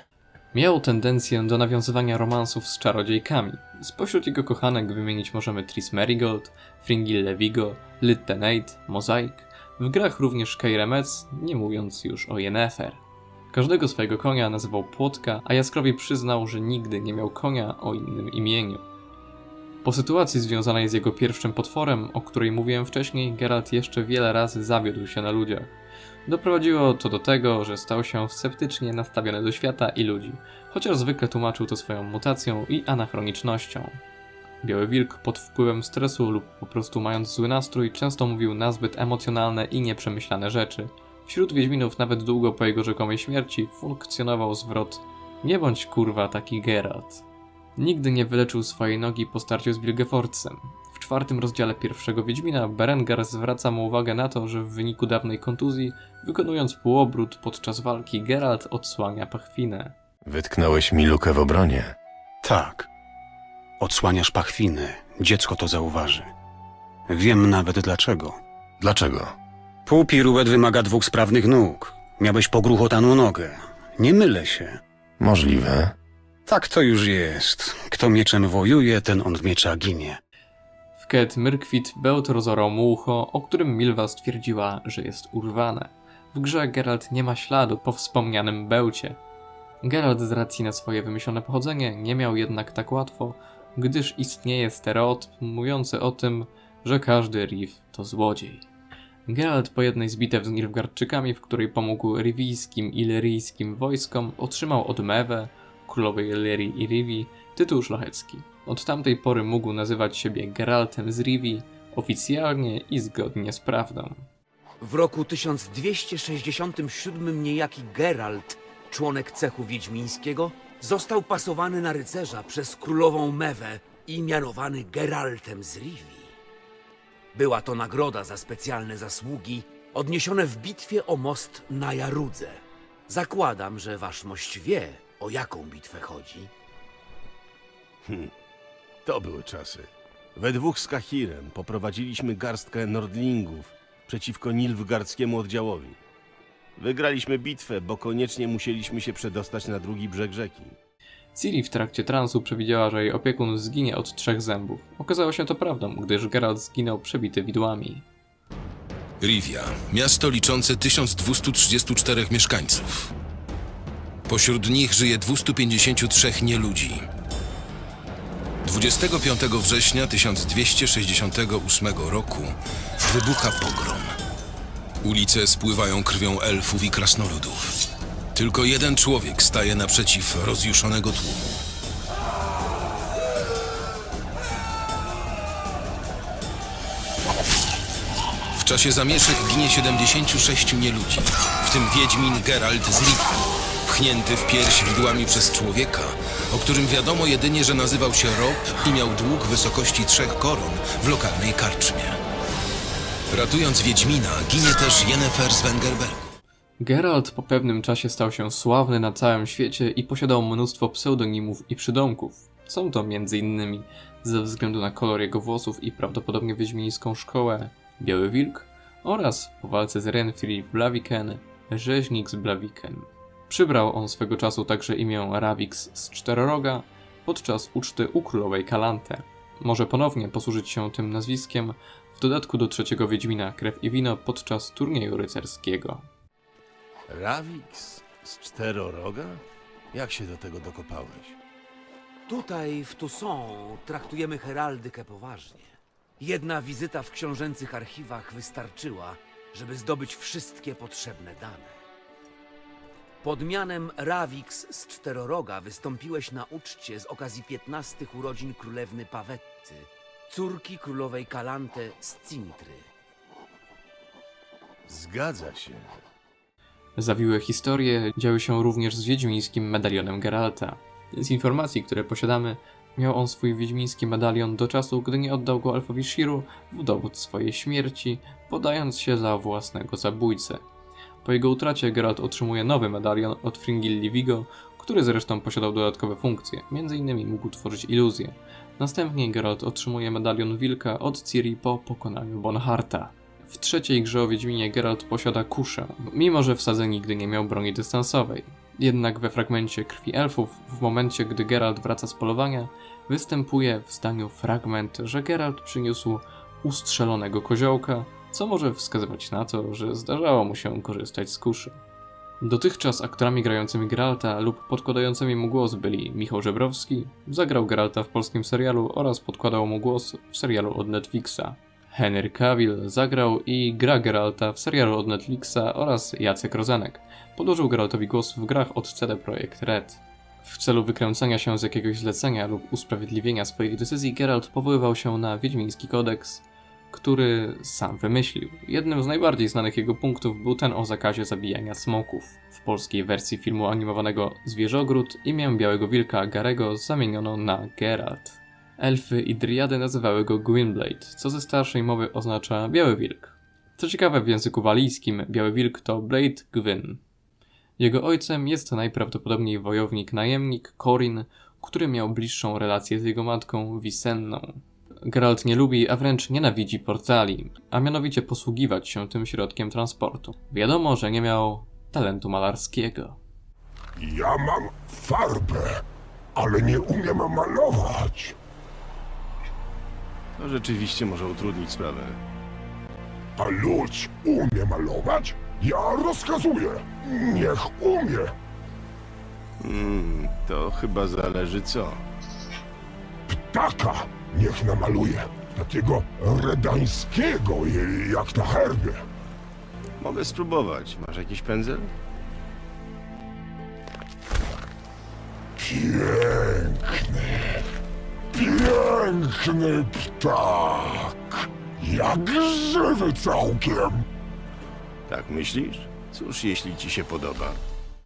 Miał tendencję do nawiązywania romansów z czarodziejkami. Spośród jego kochanek wymienić możemy Tris Merigold, Fringille Vigo, Littenate, Mozaik, w grach również Keira Metz, nie mówiąc już o Yennefer. Każdego swojego konia nazywał Płotka, a Jaskrowi przyznał, że nigdy nie miał konia o innym imieniu. Po sytuacji związanej z jego pierwszym potworem, o której mówiłem wcześniej, Geralt jeszcze wiele razy zawiódł się na ludziach. Doprowadziło to do tego, że stał się sceptycznie nastawiony do świata i ludzi, chociaż zwykle tłumaczył to swoją mutacją i anachronicznością. Biały Wilk pod wpływem stresu lub po prostu mając zły nastrój często mówił nazbyt emocjonalne i nieprzemyślane rzeczy. Wśród Wiedźminów nawet długo po jego rzekomej śmierci funkcjonował zwrot Nie bądź kurwa taki Geralt. Nigdy nie wyleczył swojej nogi po starciu z Wilgefortzem. W czwartym rozdziale pierwszego Wiedźmina Berengar zwraca mu uwagę na to, że w wyniku dawnej kontuzji, wykonując półobrót podczas walki, Geralt odsłania pachwinę. Wytknąłeś mi lukę w obronie. Tak. Odsłaniasz pachwiny. Dziecko to zauważy. Wiem nawet dlaczego. Dlaczego? Półpiruet wymaga dwóch sprawnych nóg. Miałeś pogruchotaną nogę. Nie mylę się. Możliwe. Tak to już jest. Kto mieczem wojuje, ten on w miecza ginie. W Ket Myrkwit Bełt rozorał mu ucho, o którym Milwa stwierdziła, że jest urwane. W grze Geralt nie ma śladu po wspomnianym Bełcie. Geralt z racji na swoje wymyślone pochodzenie nie miał jednak tak łatwo, gdyż istnieje stereotyp mówiący o tym, że każdy Riv to złodziej. Geralt po jednej z bitew z Nilfgaardczykami, w której pomógł riwijskim i liryjskim wojskom, otrzymał od Mewe, królowej Lirii i Rivi, tytuł szlachecki. Od tamtej pory mógł nazywać siebie Geraltem z Rivi, oficjalnie i zgodnie z prawdą. W roku 1267 niejaki Geralt, członek cechu wiedźmińskiego, został pasowany na rycerza przez królową Mewę i mianowany Geraltem z Rivi. Była to nagroda za specjalne zasługi odniesione w bitwie o most na Jarudze. Zakładam, że wasz mość wie, o jaką bitwę chodzi. To były czasy. We dwóch z Kahirem poprowadziliśmy garstkę Nordlingów przeciwko Nilfgaardzkiemu oddziałowi. Wygraliśmy bitwę, bo koniecznie musieliśmy się przedostać na drugi brzeg rzeki. Ciri w trakcie transu przewidziała, że jej opiekun zginie od trzech zębów. Okazało się to prawdą, gdyż Geralt zginął przebity widłami. Rivia, miasto liczące 1234 mieszkańców. Pośród nich żyje 253 nieludzi. 25 września 1268 roku wybucha pogrom. Ulice spływają krwią elfów i krasnoludów. Tylko jeden człowiek staje naprzeciw rozjuszonego tłumu. W czasie zamieszek ginie 76 nieludzi, w tym Wiedźmin Geralt z Rivii, pchnięty w pierś widłami przez człowieka, o którym wiadomo jedynie, że nazywał się Rob i miał dług wysokości trzech koron w lokalnej karczmie. Ratując Wiedźmina, ginie też Yennefer z. Geralt po pewnym czasie stał się sławny na całym świecie i posiadał mnóstwo pseudonimów i przydomków. Są to m.in. ze względu na kolor jego włosów i prawdopodobnie wiedźmińską szkołę Biały Wilk oraz po walce z Renfri Blaviken Rzeźnik z Blaviken. Przybrał on swego czasu także imię Ravix z Czteroroga podczas uczty u królowej Kalante. Może ponownie posłużyć się tym nazwiskiem w dodatku do trzeciego Wiedźmina Krew i Wino podczas turnieju rycerskiego. Ravix z czteroroga? Jak się do tego dokopałeś? Tutaj w Toussaint traktujemy heraldykę poważnie. Jedna wizyta w książęcych archiwach wystarczyła, żeby zdobyć wszystkie potrzebne dane. Pod mianem Ravix z Czteroroga wystąpiłeś na uczcie z okazji 15 urodzin królewny Pawetty, córki królowej Kalante z Cintry. Zgadza się. Zawiłe historie działy się również z wiedźmińskim medalionem Geralta. Z informacji, które posiadamy, miał on swój wiedźmiński medalion do czasu, gdy nie oddał go Elfowi Shiru w dowód swojej śmierci, podając się za własnego zabójcę. Po jego utracie Geralt otrzymuje nowy medalion od Fringilli Vigo, który zresztą posiadał dodatkowe funkcje, m.in. mógł tworzyć iluzje. Następnie Geralt otrzymuje medalion Wilka od Ciri po pokonaniu Bonharta. W trzeciej grze o Wiedźminie Geralt posiada kuszę, mimo że w sadze nigdy nie miał broni dystansowej. Jednak we fragmencie Krwi Elfów, w momencie gdy Geralt wraca z polowania, występuje w zdaniu fragment, że Geralt przyniósł ustrzelonego koziołka, co może wskazywać na to, że zdarzało mu się korzystać z kuszy. Dotychczas aktorami grającymi Geralta lub podkładającymi mu głos byli Michał Żebrowski, zagrał Geralta w polskim serialu oraz podkładał mu głos w serialu od Netflixa. Henry Cavill zagrał i gra Geralta w serialu od Netflixa oraz Jacek Rozenek. Podłożył Geraltowi głos w grach od CD Projekt Red. W celu wykręcenia się z jakiegoś zlecenia lub usprawiedliwienia swoich decyzji Geralt powoływał się na Wiedźmiński Kodeks, który sam wymyślił. Jednym z najbardziej znanych jego punktów był ten o zakazie zabijania smoków. W polskiej wersji filmu animowanego Zwierzogród imię Białego Wilka Garego zamieniono na Geralt. Elfy i driady nazywały go Gwynblade, co ze starszej mowy oznacza Biały Wilk. Co ciekawe, w języku walijskim Biały Wilk to Blade Gwyn. Jego ojcem jest najprawdopodobniej wojownik najemnik Corin, który miał bliższą relację z jego matką Wisenną. Geralt nie lubi, a wręcz nienawidzi portali, a mianowicie posługiwać się tym środkiem transportu. Wiadomo, że nie miał talentu malarskiego. Ja mam farbę, ale nie umiem malować. To rzeczywiście może utrudnić sprawę. A ludź umie malować? Ja rozkazuję. Niech umie. Hmm, to chyba zależy co. Ptaka niech namaluje. Takiego redańskiego, je- jak na herbie. Mogę spróbować. Masz jakiś pędzel? Piękny, piękny ptak. Jak żywy całkiem. Tak myślisz? Cóż, jeśli ci się podoba.